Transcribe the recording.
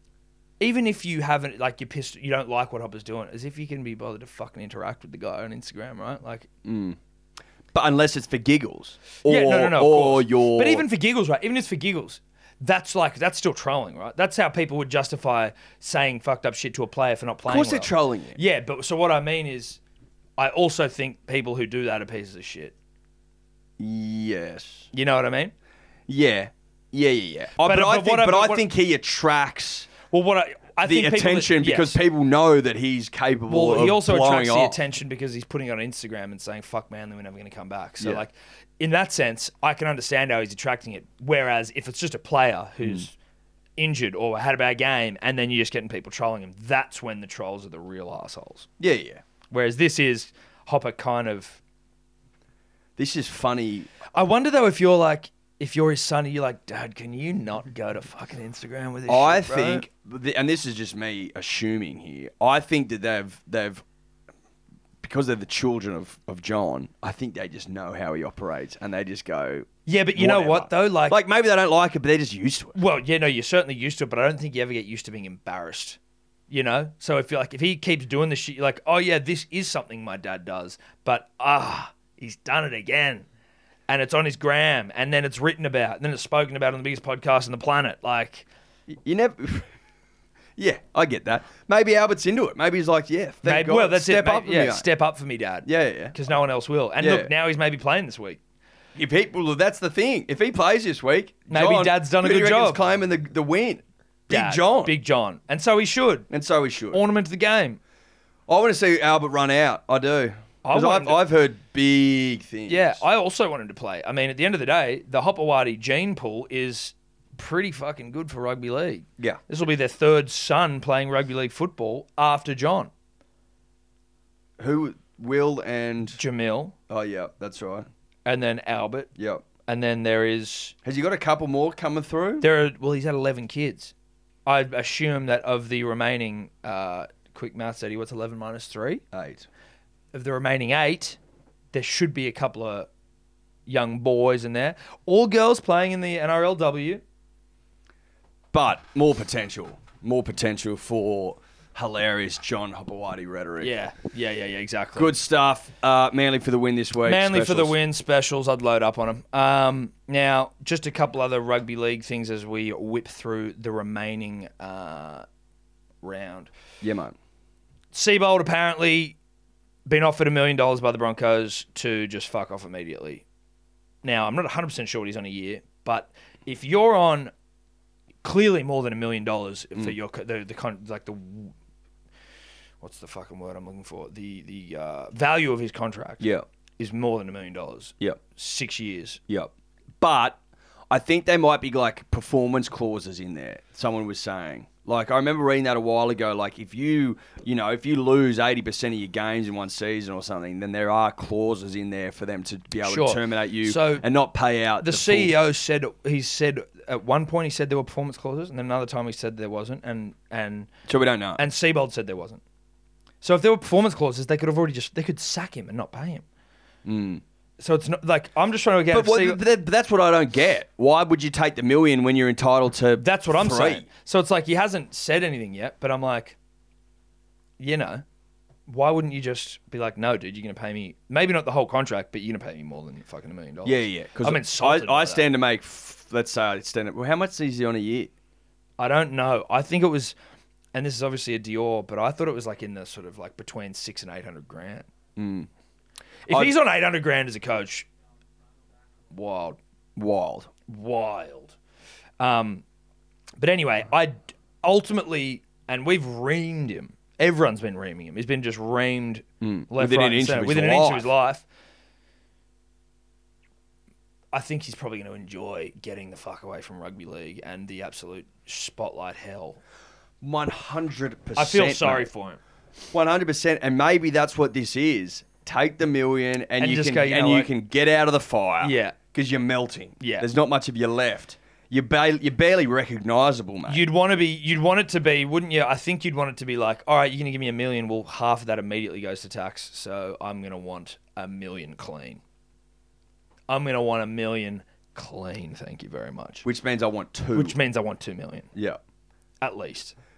even if you haven't like you're pissed you don't like what Hopper's doing, as if you can be bothered to fucking interact with the guy on Instagram, right? Like mm. But unless it's for giggles, or yeah, no, no, no, of or course. your. But even for giggles, right? Even if it's for giggles, that's like that's still trolling, right? That's how people would justify saying fucked up shit to a player for not playing. course they're well. trolling you. Yeah, but so what I mean is, I also think people who do that are pieces of shit. yes, You know what I mean? yeah, yeah, yeah, yeah. Oh, But- uh, But, I but think, what I- but but I what- think he attracts Well, what I I the think people that- attention yeah. because people know that he's capable. well, of he also blowing attracts the up. attention because he's putting it on Instagram and saying "fuck man, then we're never going to come back." So, Yeah. like in that sense, I can understand how he's attracting it. Whereas if it's just a player who's Hmm. injured or had a bad game, and then you're just getting people trolling him, that's when the trolls are the real assholes. Yeah, yeah. Whereas this is Hopper kind of. This is funny. I wonder though if you're like. If you're his son, are you like, Dad, can you not go to fucking Instagram with this I shit, bro?" think, th- and this is just me assuming here. I think that they've they've because they're the children of of John. I think they just know how he operates, and they just go. Yeah, but you know what, whatever. though? Like- like maybe they don't like it, but they're just used to it. Well, yeah, no, you're certainly used to it, but I don't think you ever get used to being embarrassed. You know, so if you like, if he keeps doing this shit, you're like, oh yeah, this is something my dad does, but ah, he's done it again, and it's on his gram, and then it's written about, and then it's spoken about on the biggest podcast on the planet. Like, Y- You never. yeah, I get that. Maybe Albert's into it. Maybe he's like, yeah, thank maybe, God, well, that's step it. mate. up, for yeah, me, mate. step up for me, dad. Yeah, yeah, yeah. because no one else will. And Yeah. look, now he's maybe playing this week. If he, well, that's the thing. If he plays this week, Maybe John- Dad's done a who do good you reckon's job. claiming the the win. Big Dad, John, Big John, and so he should and so he should. ornament the game. I want to see Albert run out. I do. I Because want I've, him to- I've heard big things. Yeah, I also want him to play. I mean, at the end of the day, the Hopawati gene pool is pretty fucking good for rugby league. Yeah. This will be their third son playing rugby league football after John. Who? Will and. Jamil, Oh, yeah, that's right. and then Albert, Yeah. and then there is Has he got a couple more coming through? there are well, he's had eleven kids. I assume that of the remaining uh, quick math study, what's eleven minus three? Eight. Of the remaining eight, there should be a couple of young boys in there. All girls playing in the NRLW. But more potential. More potential for hilarious John Hopewadi rhetoric. Yeah, yeah, yeah, yeah, exactly. Good stuff. Uh, Manly for the win this week. Manly for the Specials. win specials. I'd load up on them. Um, now, just a couple other rugby league things as we whip through the remaining uh, round. Yeah, mate. Seabold apparently been offered a million dollars by the Broncos to just fuck off immediately. Now, I'm not 100% sure what he's on a year, but if you're on clearly more than a million dollars Mm. for your co- the, the con, like the what's the fucking word I'm looking for? The the uh, value of his contract Yeah. is more than a million dollars. Yeah. Six years. Yeah. But I think there might be like performance clauses in there. Someone was saying. Like I remember reading that a while ago. Like if you, you know, if you lose eighty percent of your games in one season or something, then there are clauses in there for them to be able Sure. to terminate you So, and not pay out. The, E full- CEO said he said at one point he said there were performance clauses, and then another time he said there wasn't, and and So we don't know. and Seabold said there wasn't. So if there were performance clauses, they could have already just they could sack him and not pay him. So it's not like I'm just trying to get. Mm. E but, what, Seabold- but that- but that's what I don't get. Why would you take the million when you're entitled to? That's what I'm three? saying. So it's like he hasn't said anything yet, but I'm like, you know, why wouldn't you just be like, no, dude, you're gonna pay me maybe not the whole contract, but you're gonna pay me more than fucking a million dollars. Yeah, yeah. Because I'm insulted. I, by I that. stand to make. f- Let's say I stand. to- Well, how much is he on a year? I don't know. I think it was, and this is obviously a Dior, but I thought it was like in the sort of like between six and eight hundred grand. mm. If I- he's on eight hundred grand as a coach, wild, Wild. wild. Um, but anyway, I ultimately, and we've reamed him. Everyone's been reaming him. He's been just reamed left, Hmm. Within right, an and inch of centre. his within an inch of his life. life. I think he's probably going to enjoy getting the fuck away from rugby league and the absolute spotlight hell One hundred percent. I feel sorry for him. One hundred percent, and maybe that's what this is. Take the million, and, And you just can go, you and know you what? can get out of the fire. Yeah. because you're melting. Yeah. there's not much of you left. You're, ba- you're barely recognizable, mate. You'd want to be, you'd want it to be, wouldn't you? I think you'd want it to be like, all right, you're going to give me a million. Well, half of that immediately goes to tax. So I'm going to want a million clean. I'm going to want a million clean. Thank you very much. which means I want two. Which means I want two million yeah. at least.